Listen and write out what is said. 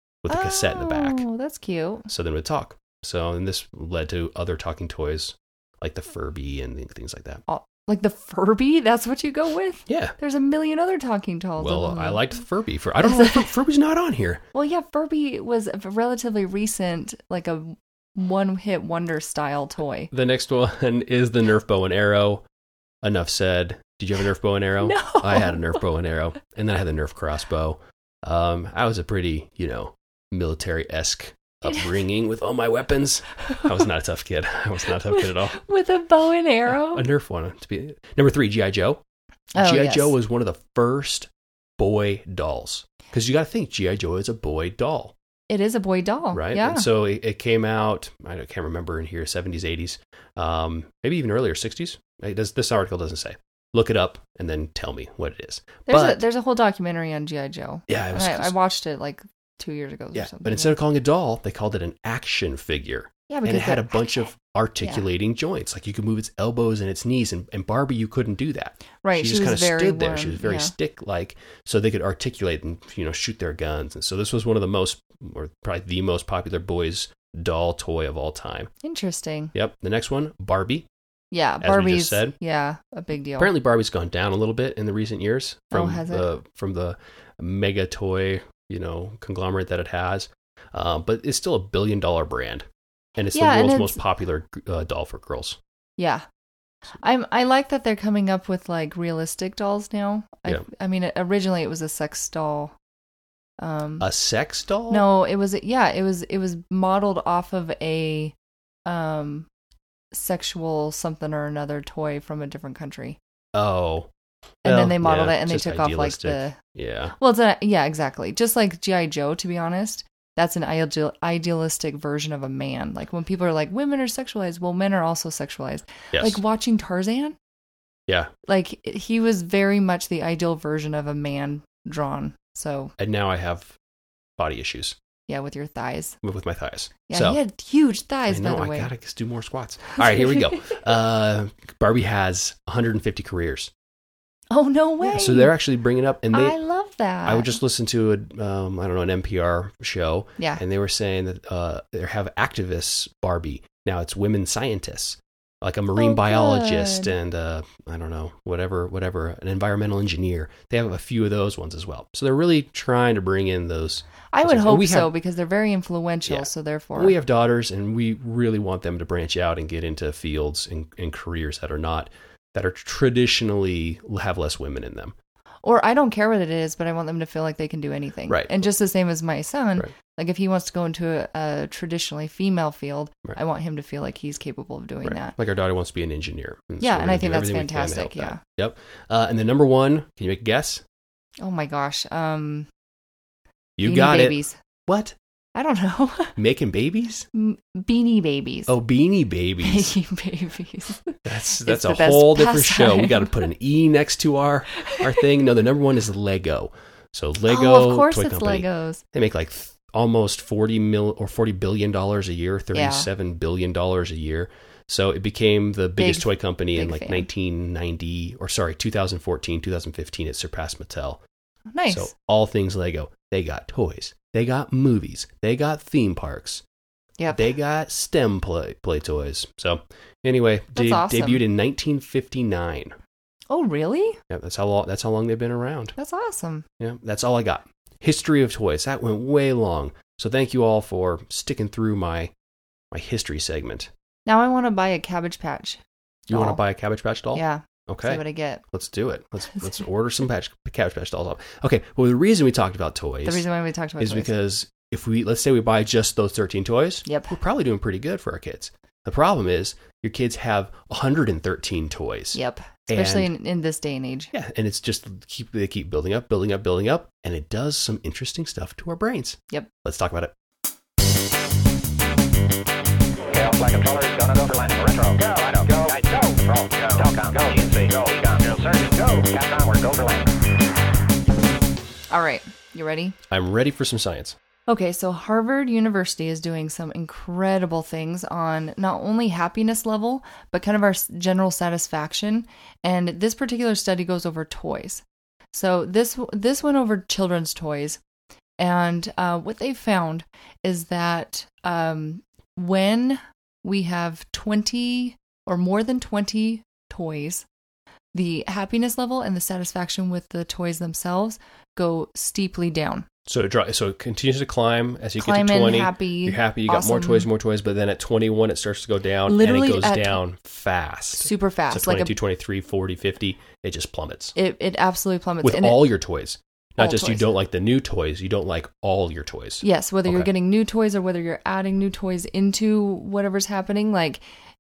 with a cassette in the back. Oh, that's cute. So then it would talk. So and this led to other talking toys like the Furby and things like that. Oh, like the Furby? That's what you go with? Yeah. There's a million other talking dolls. Well, other than I that. liked Furby for. I don't know. why Fur- Furby's not on here. Well, yeah, Furby was a relatively recent, like a one-hit wonder style toy. The next one is the Nerf bow and arrow. Enough said. Did you have a Nerf bow and arrow? No. I had a Nerf bow and arrow, and then I had the Nerf crossbow. Um, I was a pretty, you know, military esque upbringing with all my weapons. I was not a tough kid. I was not a tough kid at all. With a bow and arrow. A Nerf one to be number three. GI Joe. Oh, GI yes. Joe was one of the first boy dolls because you got to think GI Joe is a boy doll It is a boy doll, right? Oh, Yeah. And so it, it came out. I don't- can't remember in here, seventies, eighties, um, maybe even earlier, sixties. Does this article doesn't say? Look it up and then tell me what it is. there's a but- there's a whole documentary on GI Joe. Yeah, it was- I, I watched it like two years ago. or Yeah, something. but instead of calling it a doll, they called it an action figure, yeah, and it had a they're- bunch of articulating joints. Like you could move its elbows and its knees, and, and Barbie, you couldn't do that. right. she, She, just kind was of very stood there. She warm, was very yeah. stick-like, so they could articulate and you know shoot their guns. And so this was one of the most, or probably the most popular boys doll toy of all time. interesting. Yep. The next one, Barbie. Yeah, just Barbie's said. yeah a big deal. Apparently, Barbie's gone down a little bit in the recent years Oh, from has it? the from the mega toy, you know, conglomerate that it has. Um, but it's still a billion dollar brand, and it's Yeah, the and world's it's- most popular uh, doll for girls. Yeah. I'm I like that they're coming up with like realistic dolls now. I Yeah. I mean originally it was a sex doll. Um A sex doll? no, it was yeah, it was it was modeled off of a um sexual something or another toy from a different country. Oh. And Well, then they modeled yeah, it and they just took off like idealistic. the yeah. Well, it's a, yeah, exactly. Just like GI Joe to be honest. That's an ideal, idealistic version of a man. Like when people are like women are sexualized, well men are also sexualized. Yes. Like watching Tarzan yeah. like he was very much the ideal version of a man drawn. So And now I have body issues yeah, with your thighs. with with my thighs. Yeah, so, he had huge I thighs. know by the I way, gotta just do more squats. All right, here we go. Uh, Barbie has 150 careers. oh no way! Yeah, so they're actually bringing up, and they I love that. I would just listen to a, um, I don't know, an NPR show, yeah. and they were saying that uh, they have activists Barbie. Now it's women scientists, like a marine Oh, biologist good. and uh, I don't know, whatever, whatever, an environmental engineer. They have a few of those ones as well. So they're really trying to bring in those. I would And hope we so have- because they're very influential. Yeah. So therefore, We have daughters, and we really want them to branch out and get into fields and, and careers that are not that are traditionally have less women in them. Or I don't care what it is, but I want them to feel like they can do anything. Right. And just the same as my son, Right. like if he wants to go into a, a traditionally female field, Right. I want him to feel like he's capable of doing Right. that. Like our daughter wants to be an engineer. Yeah, we're and I gonna think do that's everything we can to help fantastic, yeah. that. Yep. Uh, and the number one, can you make a guess? Oh my gosh. Um, You Beanie got it. babies. What? I don't know. Making babies? M- Beanie babies. Oh, beanie babies. Beanie babies. Oh, That's It's that's a the best whole different show. We pastime. got to put an E next to our our thing. No, the number one is Lego. So Lego, oh, of course toy it's company. Legos. They make like th- almost forty mil or forty billion dollars a year, Yeah. thirty-seven billion dollars a year. So it became the biggest Big- toy company in big like fan. 1990 or sorry 2014 2015 it surpassed Mattel. Nice. So all things Lego. They got toys. They got movies. They got theme parks. yep. They got STEM play, play toys. So, anyway, That's de- awesome. debuted in 1959. oh, really? Yeah, that's how long. That's how long they've been around. That's awesome. Yeah, that's all I got. History of toys. That went way long. So thank you all for sticking through my my history segment. Now I want to buy a Cabbage Patch. You want to Doll. buy a Cabbage Patch doll? Yeah. See Okay. what I get. let's do it. Let's let's order some patch, Cabbage Patch dolls. Up. Okay. Well, the reason we talked about toys The reason why we talked about is toys. because if we let's say we buy just those 13 toys, Yep. we're probably doing pretty good for our kids. The problem is your kids have 113 toys. Yep. Especially And- in, in this day and age. Yeah, and it's just keep they keep building up, building up, building up, and it does some interesting stuff to our brains. Yep. Let's talk about it. Go, like a color's gonna go for landing. Retro, go, I know, go, I go, control, go, telcom, go, GNC, go, ecom, go, surgeon, go, capcom, we're go for landing. All right. You ready? I'm ready for some science. Okay, so Harvard University is doing some incredible things on not only happiness level, but kind of our s- general satisfaction. And this particular study goes over toys. So this this went over children's toys, and uh, what they found is that um, when we have twenty or more than twenty toys, the happiness level and the satisfaction with the toys themselves go steeply down. So it dri- so it continues to climb as you Climb get to in, 20. happy, you're happy, you got more awesome. toys, more toys, but then at 21 it starts to go down Literally and it at goes down fast. super fast. So like 22, a, 23, 40, 50, it just plummets. it, it absolutely plummets. With And it- all your toys. Not All just you toys. don't like the new toys, you don't like all your toys. yes, whether you're Okay. getting new toys or whether you're adding new toys into whatever's happening, like